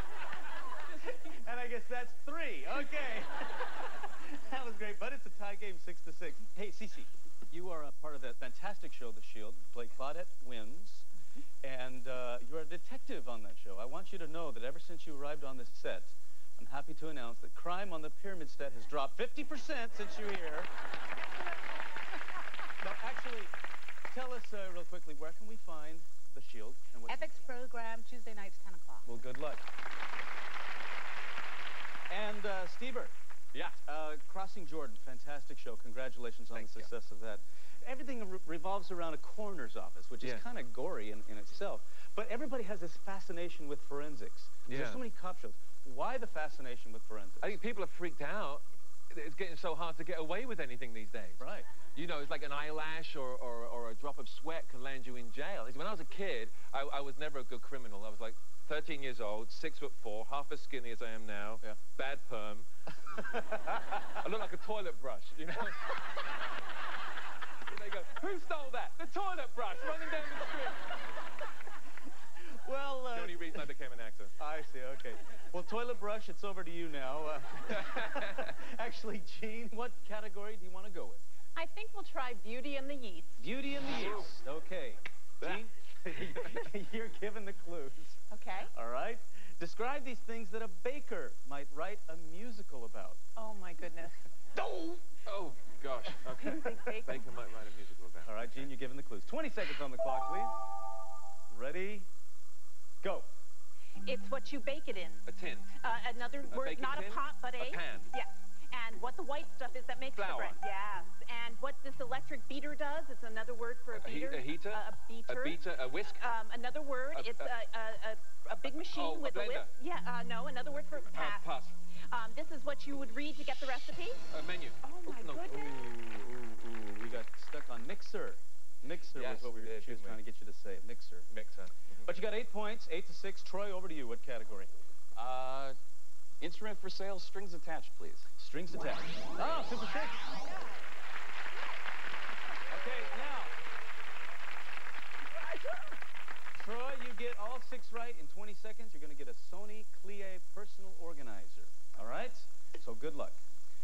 and I guess that's three. Okay. that was great, but it's a tie game, six to six. Hey, Cece, you are a part of that fantastic show, The Shield. You play Claudette Wyms, and uh, you're a detective on that show. I want you to know that ever since you arrived on this set, I'm happy to announce that crime on the pyramid set has dropped 50% since you're here. now, actually, tell us uh, real quickly, where can we find The Shield? And what's Ethics program, Tuesday nights, 10 o'clock. well, good luck. And uh, Stever, Yeah. uh, Crossing Jordan, fantastic show. Congratulations on the success of that. Everything re- revolves around a coroner's office, which is kind of gory in, in itself. But everybody has this fascination with forensics. There's so many cop shows. Why the fascination with forensics? I think people are freaked out. It's getting so hard to get away with anything these days. right. You know, it's like an eyelash or, or, or a drop of sweat can land you in jail. When I was a kid, I, I was never a good criminal. I was like 13 years old, six foot four, half as skinny as I am now, Yeah. bad perm. I look like a toilet brush, you know? they go, who stole that? The toilet brush running down the street. Well, uh, The only reason I became an actor. I see. Okay. Well, toilet brush, it's over to you now. Uh, actually, Gene, what category do you want to go with? I think we'll try Beauty and the Yeast. Beauty and the Yeast. Okay. Gene, you're given the clues. Okay. All right. Describe these things that a baker might write a musical about. Oh my goodness. Oh, gosh. Okay. Bacon. Baker might write a musical about. All right, Gene, you're given the clues. 20 seconds on the clock, please. Ready? Go. It's what what you bake it in. A tin. Uh, another A word, not tin? a pot, but a, A pan. Yes. And what the white stuff is that makes Flour. the bread. Yes. And what this electric beater does, it's another word for a A, he- beater. a heater. A, a beater. A beater. A whisk. Um, another word, A- it's a- a, a, a, a big machine Oh, with a blender. whisk. Yeah, uh, no, another word for pass. pass. Um, this is what you would read to get the recipe. A menu. Oh my no. goodness. Ooh, ooh, ooh. We got stuck on mixer. Mixer Yes, was what we we were, she was trying to get you to say. Mixer. Mixer. Mhm. But you got eight points, eight to six. Troy, over to you. What category? Uh, instrument for sale, strings attached, please. Strings attached. Oh, super six. Okay, now. Troy, you get all six right in 20 seconds. You're going to get a Sony Clie personal organizer. All right? So good luck.